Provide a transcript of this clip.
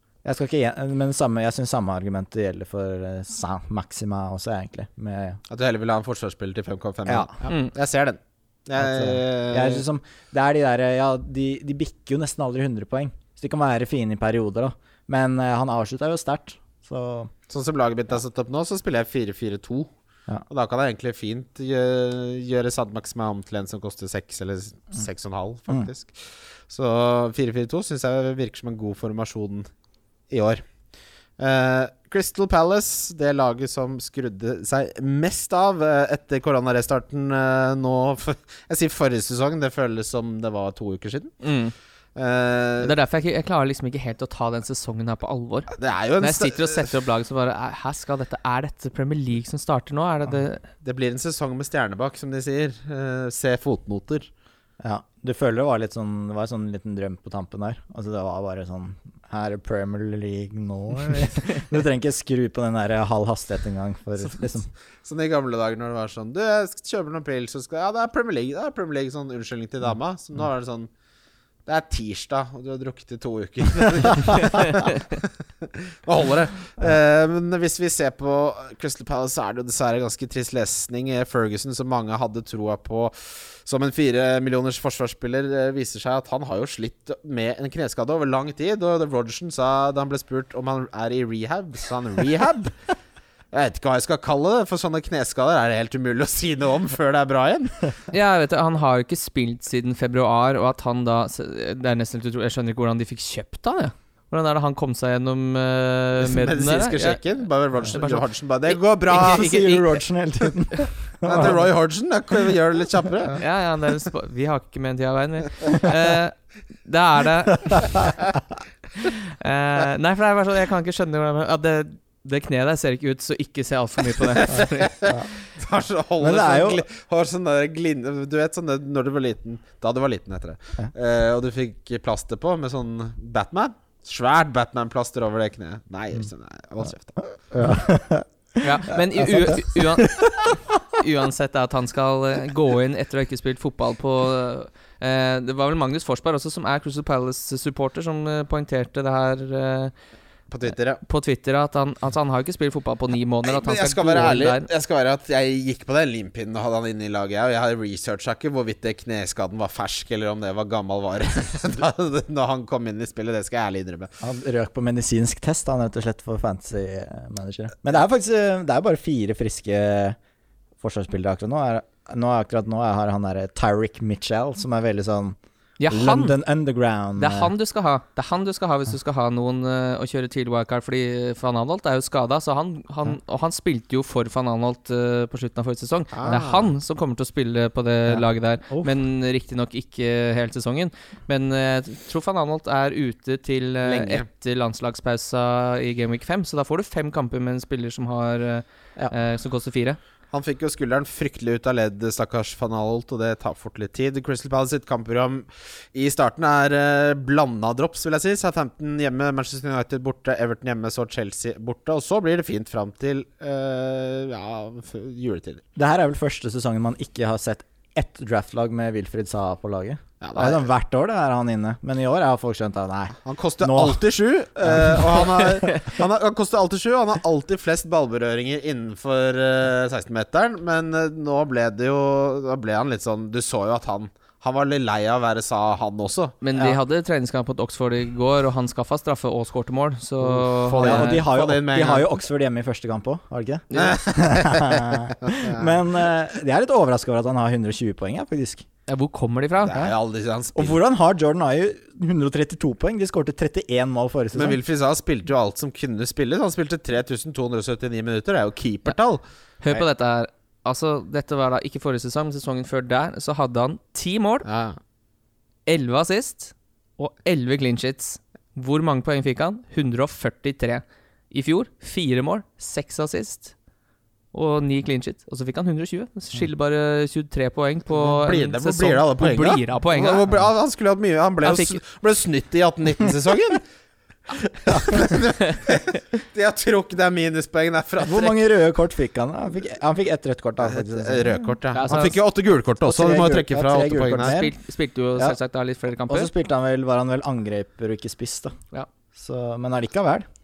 Jeg skal ikke gjen- Men samme, jeg syns samme argument gjelder for eh, Saint Maxima også, egentlig. Med At du heller vil ha en forsvarsspiller til 5,5? Ja. Mm. Jeg ser den. Jeg, At, eh, jeg er liksom, det er de der eh, Ja, de, de bikker jo nesten aldri 100 poeng. Så de kan være fine i perioder, da. Men eh, han avslutta jo sterkt, så sånn som laget mitt er satt opp nå, så spiller jeg 4-4-2. Ja. Og da kan jeg egentlig fint gjøre, gjøre Sad Maxima om til en som koster 6 eller Mm. 6,5, faktisk. Så 4-4-2 syns jeg virker som en god formasjon i år. Eh, Crystal Palace, det laget som skrudde seg mest av eh, etter koronarestarten eh, nå for, Jeg sier forrige sesong, det føles som det var to uker siden. Mm. Eh, Det er derfor jeg, ikke- jeg klarer liksom ikke helt å ta den sesongen her på alvor. Det er jo en Når jeg sta- sitter og setter opp laget, så bare er- Her skal dette Er dette Premier League som starter nå? Er det det Det blir en sesong med stjernebakk, som de sier. Eh, se fotnoter. ja. Du føler det var litt sånn Det var en sånn liten drøm på tampen der. Altså det var bare sånn Her er Premier League nå. eller? du trenger ikke skru på den der halv hastighet engang. For liksom Sånn i gamle dager når det var sånn Du, jeg skal kjøpe noen pils, så skal jeg Ja, det er Premier League. Det er Premier League sånn unnskyldning til dama. Så nå er det sånn Det er tirsdag, og du har drukket i to uker. Nå holder det. Eh, men hvis vi ser på Crystal Palace, så er det jo dessverre ganske trist lesning. Eh, Ferguson, som mange hadde troa på som en fire millioners forsvarsspiller, eh, viser seg at han har jo slitt med en kneskade over lang tid. Og Rogerson sa da han ble spurt om han er i rehab, sa han rehab? Jeg vet ikke hva jeg skal kalle det, for sånne kneskader er det helt umulig å si noe om før det er bra igjen. Ja, jeg vet det. Han har jo ikke spilt siden februar, og at han da Det er nesten helt utrolig. Jeg skjønner ikke hvordan de fikk kjøpt han, jeg. Hvordan er det han kom seg gjennom uh, med den der? Medisinske Jeg- sjekken. Bare Rogerson, Bare sånn- Hodgson bare 'Det går bra'. Så Ikke- sier du ikke- Rogersen hele tiden. Nei, til Roy Hodgson. Da kan vi gjøre det litt kjappere. Ja, ja, det er en spa- vi har ikke mer enn tida i verden, vi. Eh, det er det Eh, Nei, for det er bare sånn, jeg kan ikke skjønne hvordan ja, det, det kneet der ser ikke ut, så ikke se altfor mye på det. Har så, holder Men det er sånn jo- gli- har sånn der glin- Du vet sånn der når du var liten Da du var liten, heter det. Eh, og du fikk plaster på med sånn Batman. Svært Batman-plaster over det kneet. Nei, sånn, nei hold kjeft. da. Ja, men i, u, uan, uansett er at han skal eh, gå inn etter å ha ikke spilt fotball på eh, Det var vel Magnus Forsberg også, som er Crystal Palace-supporter, som eh, poengterte det her eh, På Twitter, ja. på Twitter. At han, altså, han har jo ikke spilt fotball på ni måneder. At Men han jeg skal gå være inn ærlig. der. Jeg skal være at jeg gikk på den limpinnen og hadde han inne i laget. jeg, Og jeg har researcha ikke hvorvidt det kneskaden var fersk, eller om det var gammel vare. da når han kom inn i spillet, det skal jeg ærlig innrømme. Han røk på medisinsk test, han rett og slett, for fantasy eh, manager. Men det er faktisk eh, Det er bare fire friske eh, forsvarsspillere akkurat nå. Er, nå er- akkurat nå har han derre Tyrick Mitchell, som er veldig sånn Ja, han London Underground. eh, Det er han du skal ha Det er han du skal ha hvis du skal ha noen eh, å kjøre tidlig wildcard, fordi eh, van Anholt er jo skada. Han, han, og han spilte jo for van Anholt eh, på slutten av forrige sesong. Det er han som kommer til å spille på det Ah. Ja. laget der, Uff. men riktignok ikke hele sesongen. Men eh, jeg tror van Anholt er ute til eh, Lenge. etter landslagspausa i Game Week 5, så da får du fem kamper med en spiller som har eh, Ja. eh, Som koster fire. Han fikk jo skulderen fryktelig ut av ledd, stakkars van Alt, og det tar fort litt tid. Crystal Palace sitt kampprogram i starten er eh, blanda drops, vil jeg si. Southampton hjemme, Manchester United borte, Everton hjemme, så Chelsea borte. Og så blir det fint fram til eh, ja, f- juletider. Det her er vel første sesongen man ikke har sett ett draftlag med Wilfried Saha på laget. Ja, Det er jo det er, sånn Hvert år det er han inne, men i år har folk skjønt at nei. han koster Nå. alltid sju. eh, og han, har, han, har, han koster alltid sju, og han har alltid flest ballberøringer innenfor eh, 16-meteren. Men eh, nå ble det jo Da ble han litt sånn Du så jo at han Han var litt lei av å være sa, han også. Men de hadde treningskamp mot Oxford i går, og han skaffa straffe og skårte mål, så få det Ja, inn. og de har, Få det jo, inn med en de har gang. jo Oxford hjemme i første kamp òg, har de ikke det? Men eh, jeg er litt overraska over at han har 120 poeng, jeg, faktisk. ja, Hvor kommer de fra? Det er jo aldri han Og spilte hvordan har Jordan Ayew 132 poeng? De skårte 31 mål forrige Men sesong. Wilfried Zaha spilte jo alt som kunne spilles. Han spilte 3279 minutter. Det er jo keepertall. Hør på dette her. Altså, dette var da ikke forrige sesong, men sesongen før der så hadde han ti mål, Ja. elleve assist og elleve clean sheets. Hvor mange poeng fikk han? 143. I fjor fire mål, seks assist og ni clean sheet. Og så fikk han 120. Skiller bare 23 poeng på Hvor blir en det- hvor sesong. blir det av alle poengene? Hvor blir det av poengene? Hvor- hvor ble- Han skulle hatt mye Han ble, Han jo fikk- sn- ble snytt i 18-19-sesongen. Jeg tror ikke det er minuspoeng derfra. Hvor mange røde kort fikk han? Han fikk, han fikk ett rødt kort. Da, faktisk. eh, Rødkort, ja. Ja, så- Han fikk jo åtte gulkort også. Og tre Du må jo gul- trekke ja, fra tre åtte gulkort poeng der. mer. Spil, spilte jo Ja. selvsagt da litt flere Og kamper. så spilte han vel, var han vel angreper og ikke spiss, da. Ja. Så, men allikevel.